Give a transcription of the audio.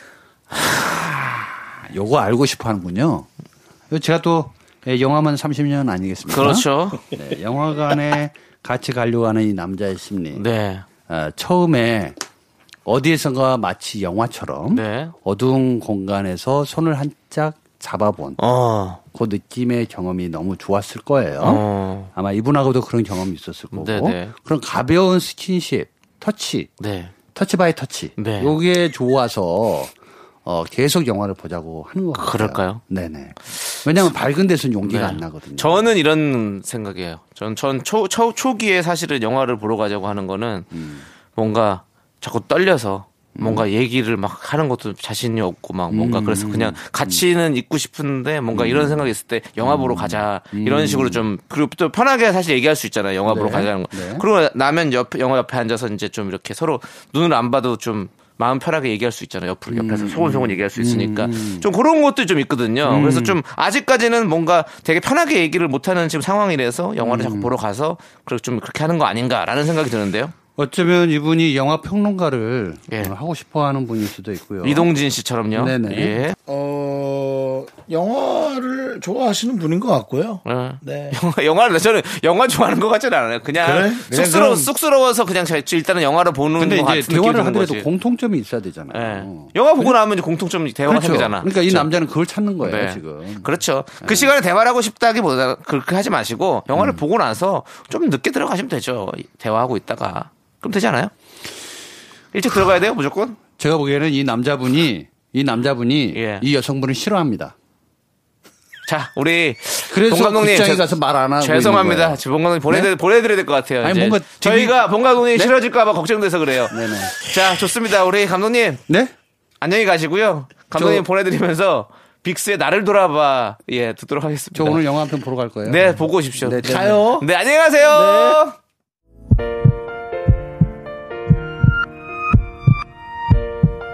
하, 요거 알고 싶어 하는군요. 요 제가 또 예, 영화만 30년 아니겠습니까? 그렇죠. 네, 영화관에 같이 가려고 하는 이 남자의 심리. 네. 아, 처음에 어디에선가 마치 영화처럼 네. 어두운 공간에서 손을 한짝 잡아본 어. 그 느낌의 경험이 너무 좋았을 거예요. 어. 아마 이분하고도 그런 경험이 있었을 거고 네네. 그런 가벼운 스킨십, 터치, 네. 터치 바이 터치 네. 요게 좋아서 어, 계속 영화를 보자고 하는 것 같아요. 그럴까요? 네네. 왜냐하면 밝은 데서는 용기가 네. 안 나거든요. 저는 이런 생각이에요. 전, 전 초, 초, 초기에 사실은 영화를 보러 가자고 하는 거는 뭔가 자꾸 떨려서 뭔가 얘기를 막 하는 것도 자신이 없고 막 뭔가 그래서 그냥 같이는 있고 싶은데 뭔가 이런 생각이 있을 때 영화 보러 가자 이런 식으로 좀 그리고 또 편하게 사실 얘기할 수 있잖아요 영화 보러 가자는 거 그리고 나면 옆 영화 옆에 앉아서 이제 좀 이렇게 서로 눈을 안 봐도 좀 마음 편하게 얘기할 수 있잖아요. 옆으로 옆에서 소곤소곤 얘기할 수 있으니까 좀 그런 것도 좀 있거든요. 그래서 좀 아직까지는 뭔가 되게 편하게 얘기를 못하는 지금 상황이라서 영화를 자꾸 보러 가서 그렇게 좀 그렇게 하는 거 아닌가라는 생각이 드는데요. 어쩌면 이분이 영화 평론가를 예. 어, 하고 싶어하는 분일 수도 있고요. 이동진 씨처럼요. 네네. 예. 어 영화를 좋아하시는 분인 것 같고요. 어. 네. 영화, 영화를 저는 영화 좋아하는 것 같지는 않아요. 그냥 그래? 그냥 쑥스러워 그럼- 쑥스러워서 그냥 저- 일단은 영화를 보는 근데 것 이제 같은 느낌이 대화를 드는 하더라도 거지. 공통점이 있어야 예. 되잖아요. 영화 보고 나면 이제 공통점이 대화가 그렇죠. 생기잖아. 그러니까 이 그렇죠? 남자는 그걸 찾는 거예요 네. 지금. 네. 그렇죠. 그 시간에 대화를 하고 싶다기보다 그렇게 하지 마시고 음. 영화를 보고 나서 좀 늦게 들어가시면 되죠. 대화하고 있다가 그럼 되지 않아요? 일찍 들어가야 돼요 무조건. 제가 보기에는 이 남자분이 이 남자분이 예. 이 여성분을 싫어합니다. 자 우리 그래서 본 감독님 극장에 죄- 가서 말안 하고 있는 죄송합니다. 거예요. 지금 본 감독님 보내드, 네? 보내드려야 될 것 같아요. 아니, 이제. 뭔가 디비- 저희가 본 감독님 이 네? 싫어질까봐 걱정돼서 그래요. 네네. 자 좋습니다. 우리 감독님 네? 안녕히 가시고요. 감독님 저- 보내드리면서 빅스의 나를 돌아봐 예 듣도록 하겠습니다. 저 오늘 영화 한 편 보러 갈 거예요. 네 보고 오십시오. 네, 네. 가요. 네 안녕히 가세요.